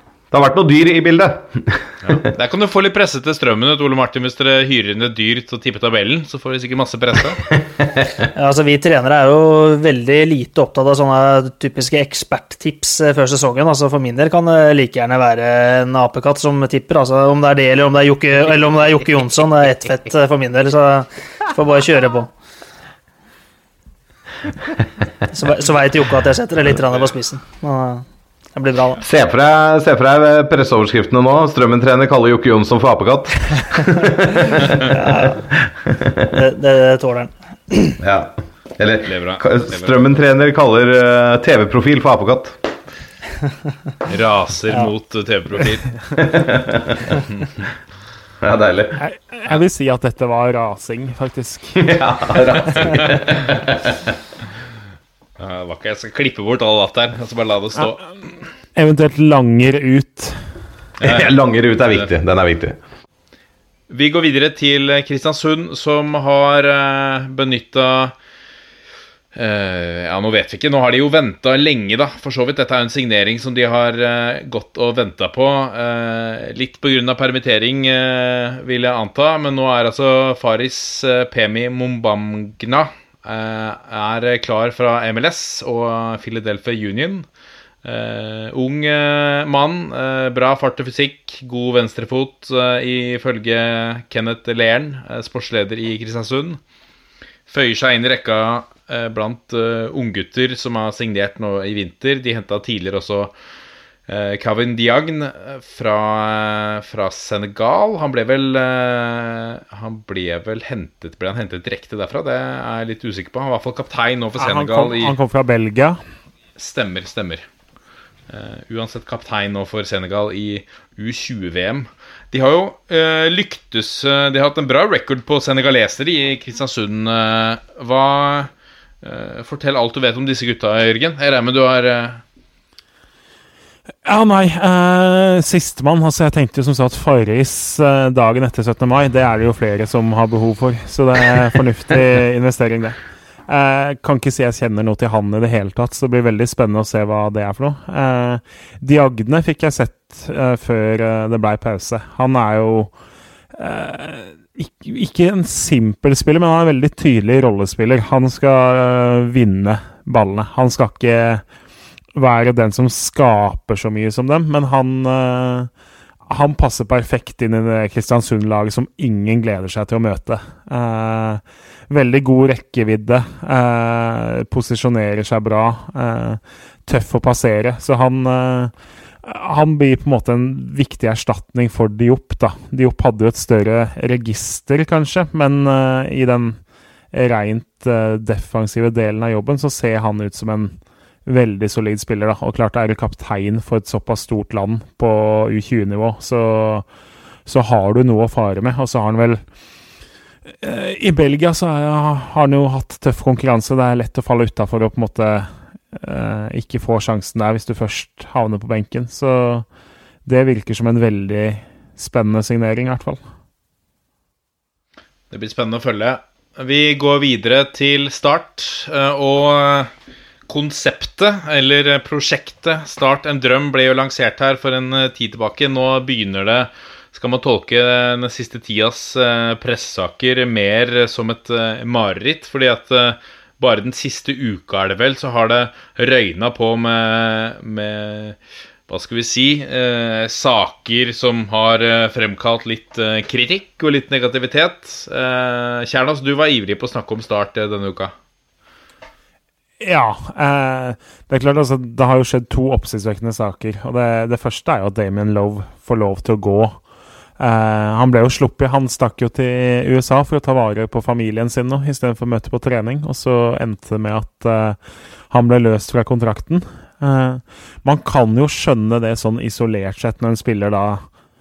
Det har vært noe dyr i bildet. Der kan du få litt presse til strømmen ut, Ole Martin, hvis dere hyrer inn et dyr til å tippe tabellen. Så får vi sikkert masse presse. Ja, altså Vi trenere er jo veldig lite opptatt av sånne typiske eksperttips eh, før sesongen. altså For min del kan det like gjerne være en apekatt som tipper. altså Om det er det, eller om det er Jokke, eller om det er Jokke Jonsson. Det er ett fett eh, for min del, så får bare kjøre på. Så, så veit Jokke at jeg setter det litt på spissen. Men eh, det blir bra, da. Se for deg, se for deg presseoverskriftene nå. Strømmen-trener kaller Jokke Jonsson for apekatt. Det, det tåler han. Ja. Eller Det er Det er. Strømmen-trener kaller eh, TV-profil for apekatt. Raser mot eh, TV-profil. Ja, deilig. Jeg, jeg vil si at dette var rasing, faktisk. Ja, rasing. Ja, det var ikke, jeg skal klippe bort all latteren og så bare la det stå. Eventuelt langer ut. Langer ut er viktig. Den er viktig. Vi går videre til Kristiansund, som har uh, benytta Ja, nå vet vi ikke. Nå har de jo venta lenge, da. For så vidt. Dette er en signering som de har eh, gått og venta på. Uh, litt pga. permittering, eh, vil jeg anta. Men nå er altså Faris eh, Pemi Mumbamgna eh, er klar fra MLS og Philadelphia Union. Eh, ung eh, mann, eh, bra fart og fysikk, god venstrefot, uh, ifølge Kenneth uh, sportsleder i Kristiansund. Føyer seg inn i rekka eh, blant uh, unggutter som har signert nå i vinter. De henta tidligere også eh, Kavin Diagne eh, fra, fra Senegal. Han ble vel eh, Han ble vel hentet Ble han hentet direkte derfra? Det er jeg litt usikker på. Han var i hvert fall kaptein nå for Han Senegal. kom, han kom fra Belgia. Stemmer, stemmer. Uh, uansett kaptein nå for Senegal i U20-VM. De har jo uh, lyktes uh, De har hatt en bra record på senegaleser i Kristiansund. eh, hva eh, Fortell alt du vet om disse gutta, Jørgen. Jeg regner med du har eh, Ja, nei. Eh, Sistemann. Altså, jeg tenkte jo som sagt Farris eh, dagen etter 17. mai. Det er det jo flere som har behov for, så det er fornuftig investering, det. Eh, kan ikke si jeg kjenner noe til han i det hele tatt, så det blir veldig spennende å se hva det er for noe. Eh, Diagne fikk jeg sett eh, før eh, det blei pause. Han er jo eh, ikke, ikke en simpel spiller, men han er en veldig tydelig rollespiller. Han skal eh, vinne ballene. Han skal ikke være den som skaper så mye som dem, men han uh, han passer perfekt inn i det Kristiansund-laget som ingen gleder seg til å møte. Eh, veldig god rekkevidde. Eh, posisjonerer seg bra. Eh, tøff å passere. Så han, eh, han blir på en måte en viktig erstatning for Diop. da. Diop hadde jo et større register, kanskje, men eh, i den rent defensive delen av jobben så ser han ut som en veldig solid spiller. da, og klart Er du kaptein for et såpass stort land på U20-nivå, så, så har du noe å fare med. Og så har han vel eh, I Belgia så er, har han jo hatt tøff konkurranse. Det er lett å falle utafor og på en måte eh, ikke få sjansen der hvis du først havner på benken. Så det virker som en veldig spennende signering, i hvert fall. Det blir spennende å følge. Vi går videre til start, eh, og konseptet, eller prosjektet Start en drøm, ble jo lansert her for en eh, tid tilbake. Nå begynner det, skal man tolke den siste tidas eh, pressesaker mer som et mareritt, fordi at bare den siste uka er det vel, så har det røyna på med, med hva skal vi si eh, saker som har eh, fremkalt litt eh, kritikk og litt negativitet. Eh, Kjernas, du var ivrig på å snakke om Start denne uka. Ja. det er klart altså, det har jo skjedd to oppsiktsvekkende saker. og det, det, første er jo at Damien Love får lov til å gå. han ble jo sluppet. Han stakk jo til USA for å ta vare på familien sin nå, istedenfor å møte på trening. Og så endte det med at han ble løst fra kontrakten. Uh, man kan jo skjønne det sånn isolert sett når en spiller da